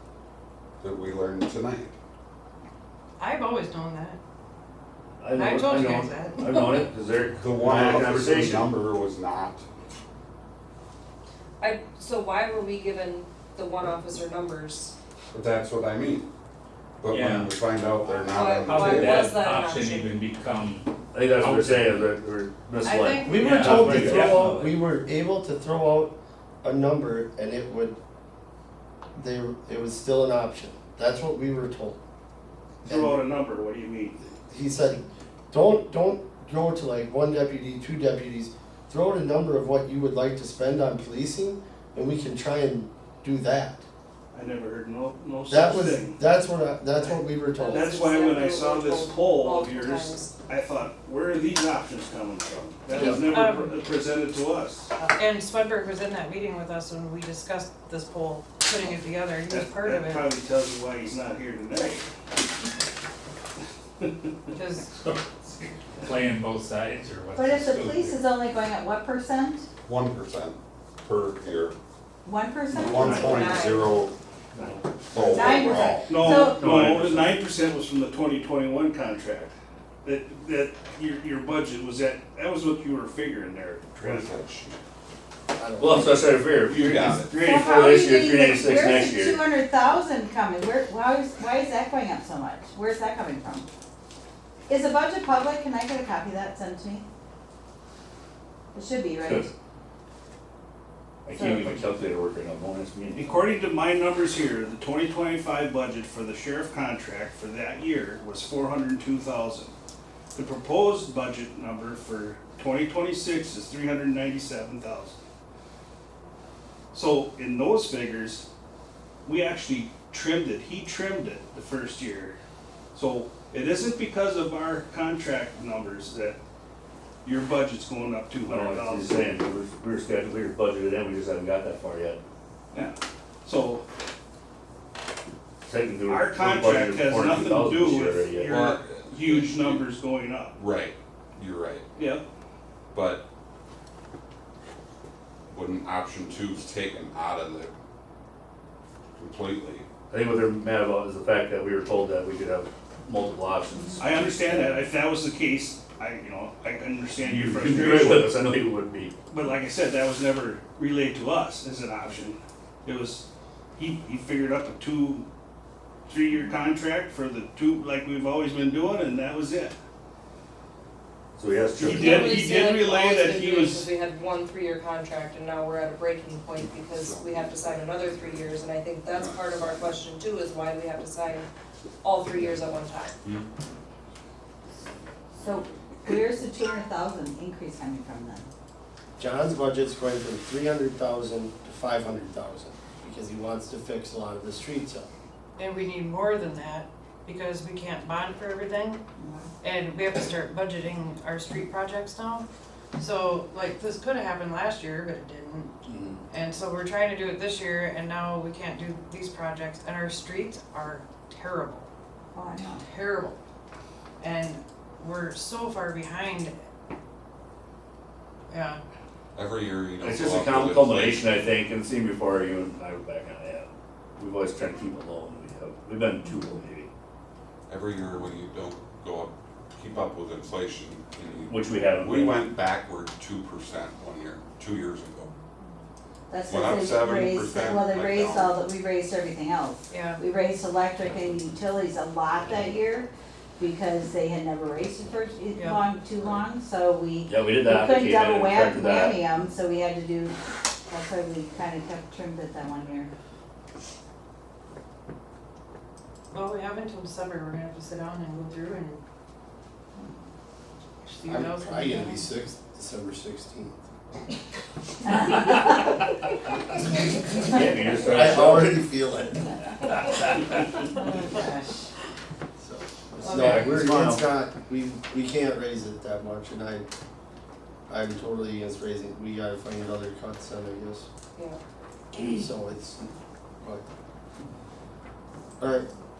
that we learned tonight. I've always known that. I know, I it, told I you know, guys it. that. I know it, cause they're, The one had a officer's conversation. number was not, I, so why were we given the one officer numbers? but that's what I mean. But Yeah. when we find out they're not Why- on why the How did table. was that that an option option? even become, I think that's what they're saying, that we're misled. I think- We were Yeah, told to right, throw out, definitely. we were able to throw out a number and it would, they, it was still an option. That's what we were told. throw out a number, what do you mean? He said, don't, don't go to like one deputy, two deputies, throw out a number of what you would like to spend on policing and we can try and do that. I never heard no, no That such was, thing. that's what I, that's what we were told. That's why when I saw this poll of Multiple yours, times. I thought, where are these options coming from? That was Yeah. never Um, pre- presented to us. uh, And Swedberg was in that meeting with us when we discussed this poll, putting it together, he was That part of that it, probably tells you why he's not here today. because, playing both sides or what's? But if the scoop police here? is only going at what percent? One percent per year, One percent? one point zero Nine overall. percent. No, So- no, nine percent was from the twenty twenty-one contract. That, that, your, your budget was at, that was what you were figuring there, Trent. I don't- Well, so I said, fair, You got it. So three how eighty-four are you this year, getting three the- ninety-six next Where's the two year. hundred thousand coming? Where, why is, why is that going up so much? Where's that coming from? Is the budget public? Can I get a copy of that sent to me? It should be, right? Good. I can't get my calculator working on bonus meeting. According to my numbers here, the twenty twenty-five budget for the sheriff contract for that year was four hundred and two thousand. The proposed budget number for twenty twenty-six is three hundred and ninety-seven thousand. So in those figures, we actually trimmed it, he trimmed it the first year. So it isn't because of our contract numbers that your budget's going up two I don't hundred know, I'm thousand. just saying, we were, we were scheduled, we were budgeted, and we just haven't got that far yet. Yeah, so Technically, we're- Our we're contract budgeted has for nothing to 40,000 this do year with already, yeah. your- Well, huge numbers going up. Right, you're right, Yep. but wouldn't option two's taken out of the completely? I think what they're mad about is the fact that we were told that we could have multiple options. I understand that. If that was the case, I, you know, I can understand your You'd be great with frustration. us, I know you would be. But like I said, that was never relayed to us as an option. It was, he, he figured up a two, three-year contract for the two, like we've always been doing, and that was it. So he has He to. did- Can't really he say did like relay all it's that been he doing was- since We had one three-year contract and now we're at a breaking point because we have to sign another three years. And I think that's part of our question too, is why we have to sign all three years at one time. So where's the two hundred thousand increase coming from then? John's budget's going from three hundred thousand to five hundred thousand, because he wants to fix a lot of the streets up. and we need more than that, because we can't bond for everything, and we have to start budgeting our street projects now. So, like, this could have happened last year, but it didn't, and so we're trying to do it this year, and now we can't do these projects, and our streets are terrible. Oh, I know. terrible. And we're so far behind. Yeah, Every year, you know. It's go just a up with com- it. culmination, I think, and seeing before you and I were back on that. We've always tried to keep it low, and we have, we've been too low maybe, Every year when you don't go up, keep up with inflation, and you, which we haven't. we went backward two percent one year, two years ago. That's Went up because they raised, 7%, well, they went raised down. all, that we raised everything else. yeah. We raised electric and utilities a lot that year because they had never raised it for too Yeah. long, too long, so we Yeah, we we did that, we couldn't came in double and wham- corrected that. whammy them, so we had to do, that's why we kinda kept trimmed it that one year. Well, we have until December. We're gonna have to sit down and go through and see what I'm else. we probably gonna can. be sixth, December sixteenth. Yeah, we just I started. already feel it, Oh, gosh. so. Okay. No, we're, Smile. it's not, we, we can't raise it that much, and I, I'm totally against raising, it. we gotta find another cut then, I guess, Yeah. so it's, but. Alright,